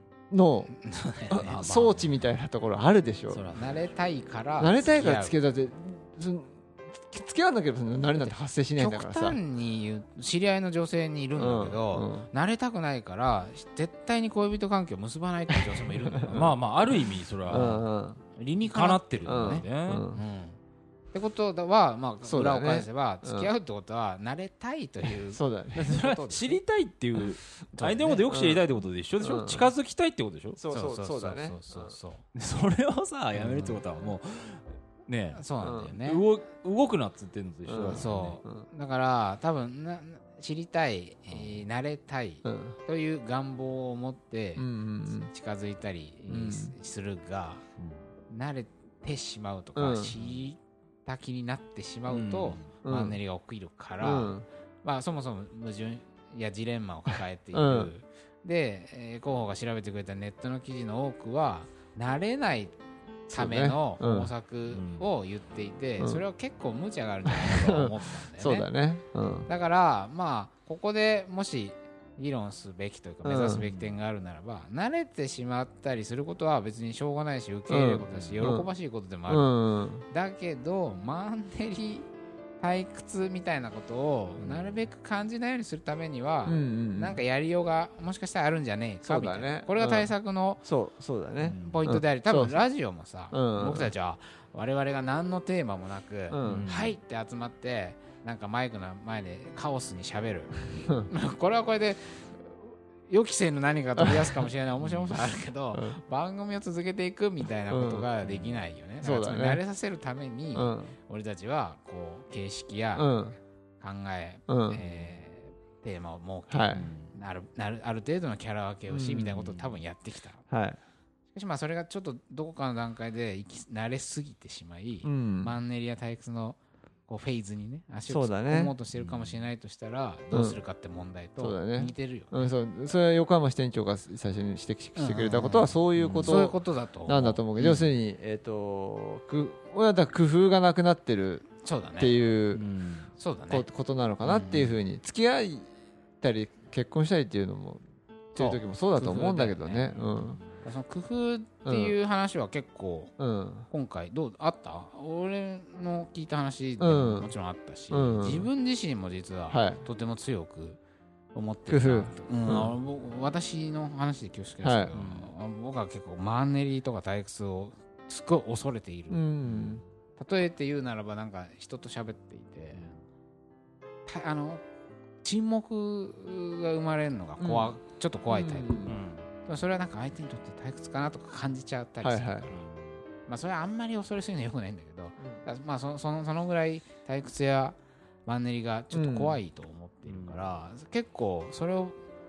うん。の 装置みたいなところあるでしょ。慣れたいから慣れたいから付付き合うだって付き合わなければ慣れなんて発生しないんだ極からさ。端に言う知り合いの女性にいるんだけど、慣れたくないから絶対に恋人関係を結ばないっていう女性もいるんだよまあまあある意味それうんうはんうん。理にかかなってるんだよね。うん。うん。ってことは、まあ、裏を返せば、うん。付き合うってことは、慣れたいというそうだね。それは知りたいっていう相手のことよく知りたいってことで一緒でしょ、うん。近づきたいってことでしょ、そうそうそうだね。そうそうそうそれをさやめるってことはもうね。そうなんだよね、動動くなっつってんのと一緒だからね、そう。うん。だから多分な知りたい、えー慣れたいうん。という願望を持って近づいたりうん。すするが、慣れてしまうとか、うん。知った気になってしまうと、うん。マンネリが起きるから、うん。まあ、そもそも矛盾やジレンマを抱えている、うん。で、えー、候補が調べてくれたネットの記事の多くは慣れないためのそうね。うん方策を言っていて、うん。それは結構無茶があるんじゃないかと思ったんだよね。そうだね。うん。だからまあここでもし議論すべきというかうん目指すべき点があるならば、慣れてしまったりすることは別にしょうがないし受け入れることだし、うん。喜ばしいことでもある、うん。だけどマンネリ退屈みたいなことをなるべく感じないようにするためには、うんうんなんかやりようがもしかしたらあるんじゃねえかみたいな、そうだねこれが対策のそうそうだね。ポイントであり、多分ラジオもさ、うん僕たちは我々が何のテーマもなく、うん。はいって集まってなんかマイクの前でカオスにしゃべる。う んこれはこれで予期せぬ何かが飛び出すかもしれない 面白さあるけど、うん。番組を続けていくみたいなことができないよね、ん。だからそうだね慣れさせるために、うん。俺たちはこう形式やうん。考え、うん。えーテーマを設け、はい。なるなるある程度のキャラ分けをし、うんみたいなことを多分やってきた。はい。しかしまあそれがちょっとどこかの段階で慣れすぎてしまい、うん。マンネリや退屈のこうフェーズにね足を突っ込もうとしてるかもしれないとしたら、どうするかって問題と似てるよ、うんそう。それは横浜支店長が最初に指摘してくれたことはそういうこそういうとことだとなんだと思うけど要するにえっとく親だ工夫がなくなってるっていううん。そうだね。こことなのかなっていうふうに付き合ったり結婚したりっていうのもっていう時もそうだと思うんだけどね。工夫だよその工夫っていう話は結構今回どうあった？俺の聞いた話でうん。ももちろんあったし、うん。自分自身も実ははい。とても強く思ってるな工夫。うん。うん。あの僕私の話で恐縮ですけど、はい。僕は結構マンネリとか退屈をすごい恐れている、うん。例えて言うならばなんか人と喋っていてたあの沈黙が生まれるのが怖、うん。ちょっと怖いタイプ、うんでもそれはなんか相手にとって退屈かなとか感じちゃったりする。から、はいはい。まあそれはあんまり恐れすぎるのはよくないんだけど、だからまあそそのそのぐらい退屈やマンネリがちょっと怖いと思っているから、結構それを